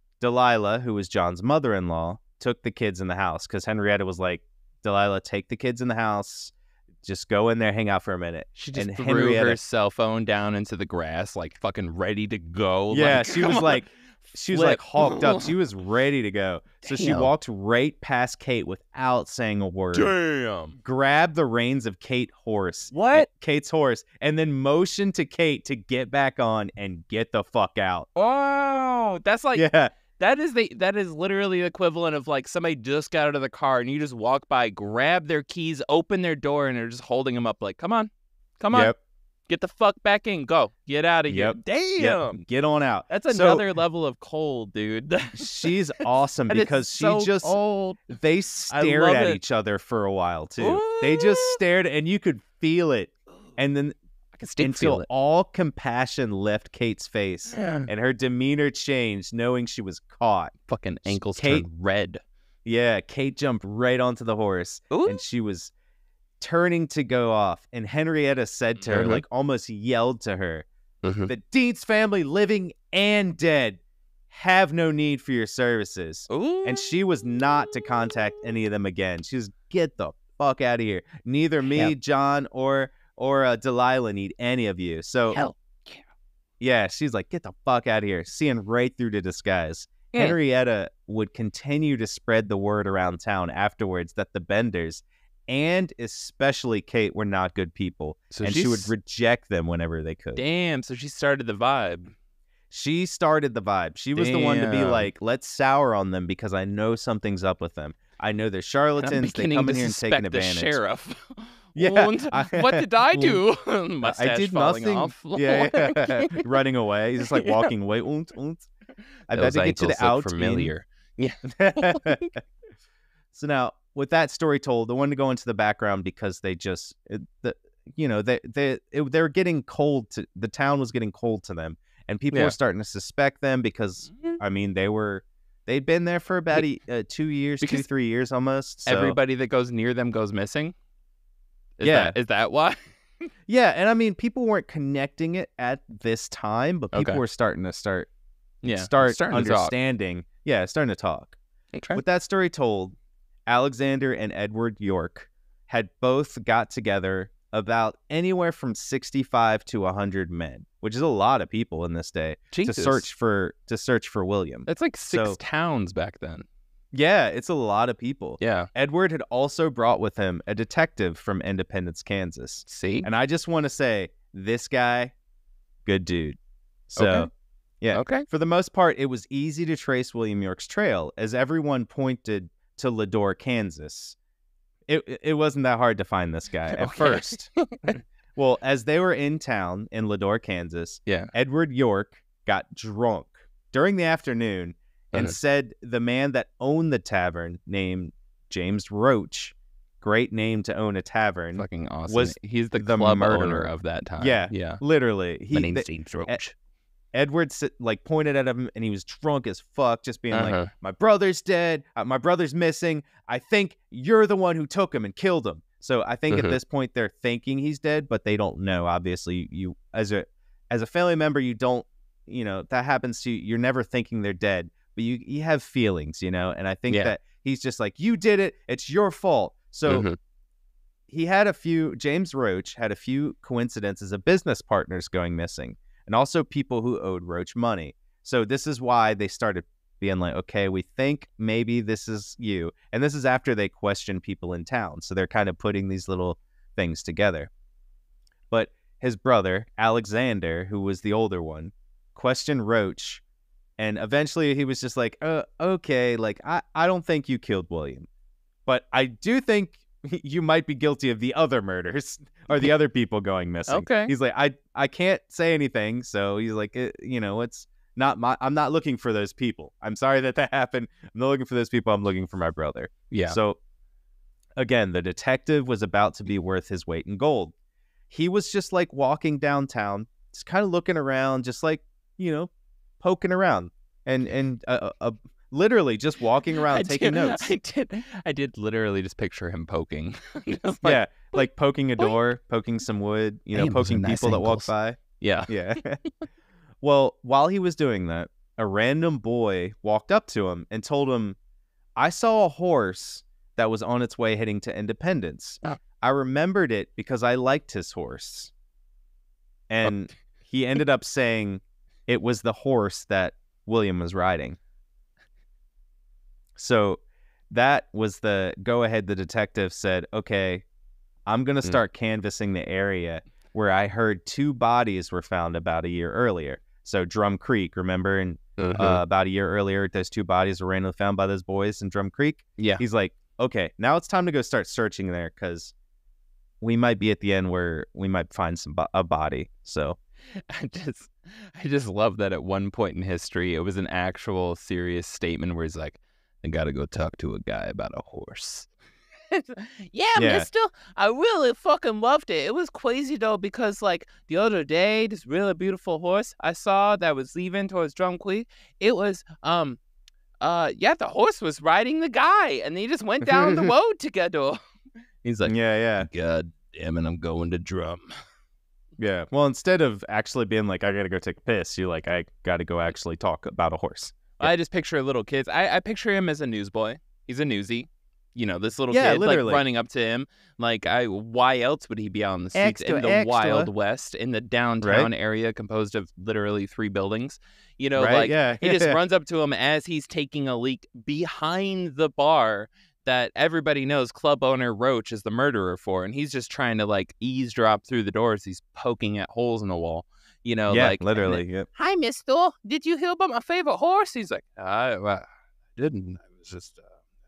Delilah, who was John's mother-in-law, took the kids in the house because Henrietta was like, Delilah, take the kids in the house. Just go in there, hang out for a minute. She just And threw Henrietta- her cell phone down into the grass, like fucking ready to go. Yeah, Like, she was on. like, she was like Flip. hawked up. She was ready to go. So she walked right past Kate without saying a word. damn. Grabbed the reins of Kate's horse. What? Kate's horse, and then motioned to Kate to get back on and get the fuck out. Oh, that's like yeah, that is the that is literally the equivalent of like somebody just got out of the car and you just walk by, grab their keys, open their door, and they're just holding them up like, come on, come on, Yep. get the fuck back in, go, get out of here. Damn, Yep. Get on out. that's So, another level of cold, dude. she's awesome because she so just cold. they stared at it. each other for a while too. They just stared, and you could feel it. And then I can still until feel it. all compassion left Kate's face and her demeanor changed, knowing she was caught. Fucking ankles Kate- turned red. Yeah, Kate jumped right onto the horse Ooh. and she was turning to go off. And Henrietta said to her, Mhm. like almost yelled to her, Mhm. the Deeds family, living and dead, have no need for your services. Ooh. And she was not to contact any of them again. She was get the fuck out of here. Neither me, Hell. John, or or uh, Delilah need any of you. So Hell. yeah, she's like, get the fuck out of here. Seeing right through the disguise. Yeah. Henrietta would continue to spread the word around town afterwards that the Benders and especially Kate were not good people. So and she would reject them whenever they could. Damn, so she started the vibe. She started the vibe. She was the one to be like, let's sour on them because I know something's up with them. I know they're charlatans. They beginning come in here and take suspect an the advantage. sheriff. Yeah, And I- what did I do? Mustache I did falling nothing. Off. Yeah, yeah. running away. He's just like Yeah. walking away. Oont, oont. I Those better get to the out. familiar. so now, with that story told, I wanted to go into the background because they just, it, the, you know, they they it, they were getting cold to the town was getting cold to them, and people Yeah. were starting to suspect them because I mean they were they'd been there for about uh, two years, two three years almost. So. Everybody that goes near them goes missing. Is Yeah. that, is that why? yeah, and I mean people weren't connecting it at this time, but people Okay. were starting to start Yeah, start starting understanding. Yeah, starting to talk. Okay. With that story told, Alexander and Edward York had both got together about anywhere from 65 to 100 men, which is a lot of people in this day Jesus. to search for to search for William. That's like six So- towns back then. Yeah, it's a lot of people. Yeah. Edward had also brought with him a detective from Independence, Kansas. See. And I just want to say this guy good dude. So, Okay. yeah. Okay. For the most part, it was easy to trace William York's trail as everyone pointed to Ladore, Kansas. It it wasn't that hard to find this guy at first. well, as they were in town in Ladore, Kansas, Yeah. Edward York got drunk during the afternoon and Uh-huh. said the man that owned the tavern, named James Roach, great name to own a tavern, Fucking awesome. was He's the, the club owner murderer. of that time. Yeah. Yeah. literally. He, My name's th- James Roach. Edward like pointed at him and he was drunk as fuck, just being like, Uh-huh. "My brother's dead. Uh, my brother's missing. I think you're the one who took him and killed him." So I think Mhm. at this point they're thinking he's dead, but they don't know. Obviously, you as a as a family member, you don't, you know, that happens to you. You're never thinking they're dead, but you you have feelings, you know. And I think Yeah. that He's just like, you did it. It's your fault. So Mhm. he had a few, James Roach had a few coincidences of business partners going missing and also people who owed Roach money. So this is why they started being like, okay, we think maybe this is you. And this is after they questioned people in town. So they're kind of putting these little things together. But his brother, Alexander, who was the older one, questioned Roach. And eventually he was just like, uh, okay, like, I, I don't think you killed William. But I do think you might be guilty of the other murders or the other people going missing. Okay. He's like, I, I can't say anything. So he's like, "Eh, you know, it's not my, I'm not looking for those people. I'm sorry that that happened. I'm not looking for those people. I'm looking for my brother. Yeah. So again, the detective was about to be worth his weight in gold. He was just like walking downtown, just kind of looking around, just like, you know, poking around and, and, uh, uh, literally just walking around I taking did, notes. I did. I did literally just picture him poking. Like- yeah. Like poking a door, poking some wood, you know, poking nice people that walk by. yeah. Yeah. well, while he was doing that, a random boy walked up to him and told him, I saw a horse that was on its way heading to Independence. Oh. I remembered it because I liked his horse. And he ended up saying it was the horse that William was riding. So that was the go ahead. The detective said, okay, I'm going to Mm. start canvassing the area where I heard two bodies were found about a year earlier. So Drum Creek, remember? And Mhm. uh, about a year earlier, those two bodies were randomly found by those boys in Drum Creek. yeah. He's like, okay, now it's time to go start searching there because we might be at the end where we might find some bo- a body. So I just I just love that at one point in history it was an actual serious statement where he's like, I gotta go talk to a guy about a horse. yeah, Yeah. mister, I really fucking loved it. It was crazy though because like the other day, this really beautiful horse I saw that was leaving towards Drum Creek, it was um uh yeah, the horse was riding the guy and they just went down the road together. He's like, yeah, yeah, God damn it, I'm going to drum. Yeah. Well, instead of actually being like, I gotta go take a piss, you're like, I gotta go actually talk about a horse. I just picture little kids. I, I picture him as a newsboy. He's a newsie. You know, this little Yeah, kid literally. like running up to him. Like, I why else would he be out on the streets Extra, in the extra. Wild West in the downtown area composed of literally three buildings? You know, right? like yeah. he just runs up to him as he's taking a leak behind the bar that everybody knows club owner Roach is the murderer for, and he's just trying to like eavesdrop through the doors. He's poking at holes in the wall. You know, yeah, like literally. then, Yep. Hi, Mister. Did you hear about my favorite horse? He's like, I, well, I didn't. I was just. Uh,